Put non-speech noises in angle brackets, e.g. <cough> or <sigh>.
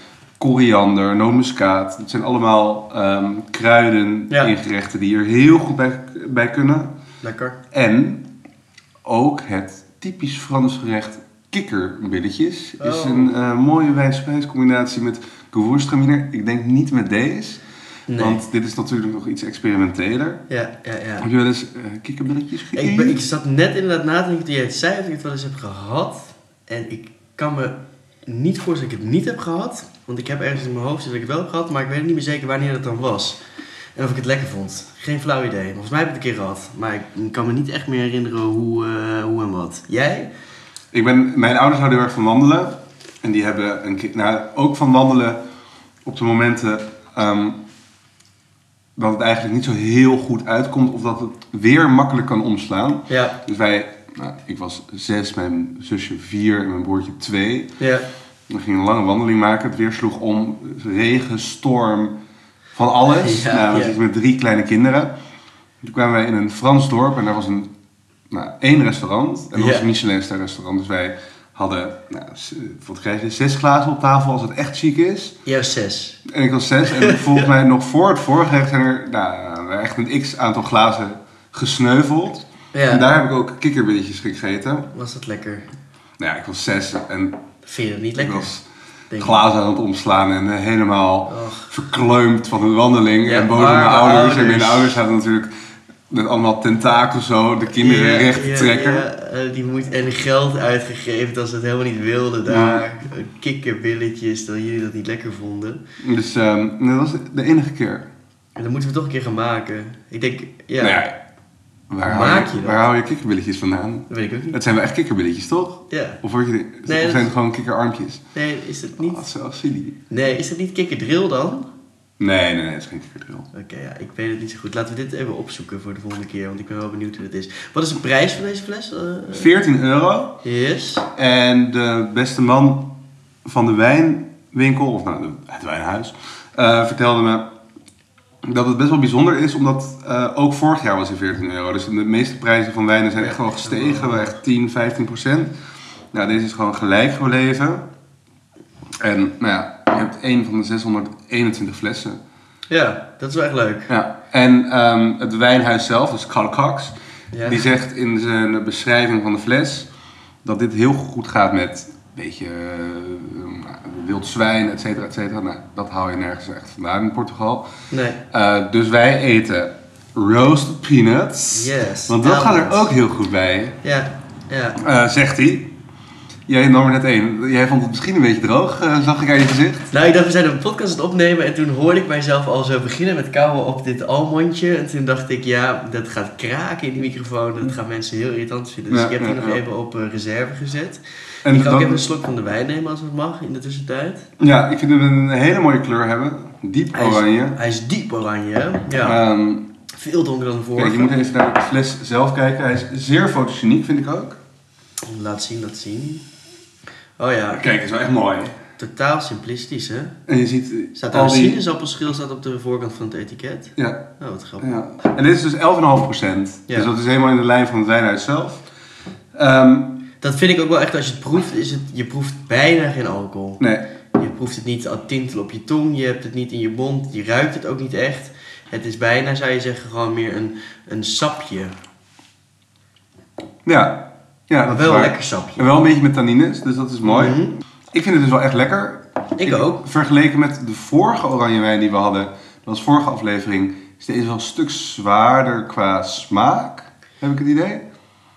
koriander, nootmuskaat. Dat zijn allemaal ehm, kruiden Ja. in gerechten die er heel goed bij, bij kunnen. Lekker. En ook het typisch Frans gerecht kikkerbilletjes is Oh. een eh, mooie wijs-spijscombinatie met gewoerstraminer. Ik denk niet met deze, Nee. want dit is natuurlijk nog iets experimenteler. Ja, ja, ja. Heb je wel eens eh, kikkerbilletjes gegeten? Ik, ben, ik zat net inderdaad na te denken toen jij het zei of ik het wel eens heb gehad. En ik kan me niet voorstellen dat ik het niet heb gehad. Want ik heb ergens in mijn hoofd zitten dat ik het wel heb gehad, maar ik weet niet meer zeker wanneer dat dan was. En of ik het lekker vond. Geen flauw idee. Volgens mij heb ik het een keer gehad. Maar ik kan me niet echt meer herinneren hoe, eh, hoe en wat. Jij? Ik ben, mijn ouders houden heel erg van wandelen. En die hebben een, ki- nou, ook van wandelen op de momenten ehm, dat het eigenlijk niet zo heel goed uitkomt. Of dat het weer makkelijk kan omslaan. Ja. Dus wij, nou, ik was zes, mijn zusje vier en mijn broertje twee. Ja. We gingen een lange wandeling maken. Het weer sloeg om. Regen, storm, van alles. Ja, nou, we ja. zitten met drie kleine kinderen. Toen kwamen wij in een Frans dorp en daar was een, nou, één restaurant. En dat Ja. was een Michelinster restaurant. Dus wij hadden, nou, s- wat krijg je, zes glazen op tafel als het echt chic is. Jij was zes. En ik was zes. <laughs> En volgens mij nog voor het voorgerecht zijn er nou, echt een x-aantal glazen gesneuveld. En Ja. daar heb ik ook kikkerbilletjes gegeten. Nou Was dat lekker? ja, ik was zes en Vind je dat niet ik lekker? was Denk ik. glazen aan het omslaan en eh, helemaal Och. verkleumd van een wandeling. Ja, en boos op mijn arme ouders. En ouders. mijn ouders hadden natuurlijk met allemaal tentakels zo de kinderen Ja, recht ja, trekken. ja. Eh, die moet, en geld uitgegeven dat ze het helemaal niet wilden daar. Eh, Kikkerbilletjes, dat jullie dat niet lekker vonden. Dus ehm, dat was de enige keer. En dat moeten we toch een keer gaan maken. Ik denk, ja, Nou ja, waar, hou Maak je, je dat? waar hou je kikkerbilletjes vandaan? dat weet ik ook niet. Het zijn wel echt kikkerbilletjes, toch? Ja. Of, word je, of dat- zijn het gewoon kikkerarmpjes? Nee, is dat niet, Oh, zo silly. nee, is dat niet kikkerdrill dan? Nee, nee, nee, het is geen kikkerdril. Oké, ja, ik weet het niet zo goed. Laten we dit even opzoeken voor de volgende keer, want ik ben wel benieuwd hoe dat is. Wat is de prijs van deze fles? Eh, 14 euro. yes. En de beste man van de wijnwinkel, of nou, de- het wijnhuis, eh, vertelde me dat het best wel bijzonder is, omdat eh, ook vorig jaar was hij 14 euro. Dus de meeste prijzen van wijnen zijn echt wel gestegen, wel echt 10, 15 procent. Nou, deze is gewoon gelijk gebleven. En nou ja, je hebt één van de 621 flessen. Ja, dat is wel echt leuk. Ja. En ehm, het wijnhuis zelf, dus Carl Cox, Ja. die zegt in zijn beschrijving van de fles dat dit heel goed gaat met een beetje eh, wild zwijn, et cetera, et cetera. Nou, dat hou je nergens echt vandaan in Portugal. Nee. Eh, dus wij eten roasted peanuts. Yes, Want dat gaat er almonds. ook heel goed bij, Ja, ja. eh, zegt hij. Jij nam er net één. Jij vond het misschien een beetje droog, eh, zag ik aan je gezicht. Nou, ik dacht, we zijn een podcast aan het opnemen en toen hoorde ik mijzelf al zo beginnen met kauwen op dit almondje. En toen dacht ik, ja, dat gaat kraken in die microfoon. Dat gaan mensen heel irritant vinden. Dus Ja, ik heb die ja, nog ja. even op eh, reserve gezet. En ik ga ook dan- even een slok van de wijn nemen als het mag in de tussentijd. Ja, ik vind hem een hele mooie kleur hebben. Diep Hij is- oranje. Hij is diep oranje, hè? Ja, Ehm, veel donkerder dan de Kijk, je vorige. moet even naar de fles zelf kijken. Hij is zeer fotogeniek, vind ik ook. Laat zien, laat zien. Oh ja, Kijk, is wel echt mooi. totaal simplistisch, hè? En je ziet eh, Staat daar een sinaasappelschil staat op de voorkant van het etiket. Ja, Oh, wat grappig. ja. En dit is dus 11,5 procent. Ja. Dus dat is helemaal in de lijn van het wijnhuis zelf. Ehm, Dat vind ik ook wel echt, als je het proeft, is het, je proeft bijna geen alcohol. nee, Je proeft het niet al tintel op je tong, je hebt het niet in je mond, je ruikt het ook niet echt. Het is bijna, zou je zeggen, gewoon meer een, een sapje. ja. ja Maar dat wel is een waar. lekker sapje. En wel een beetje met tannines, dus dat is mooi. Mhm. Ik vind het dus wel echt lekker. Ik ook. Vergeleken met de vorige oranje wijn die we hadden, dat was vorige aflevering, is deze wel een stuk zwaarder qua smaak, heb ik het idee.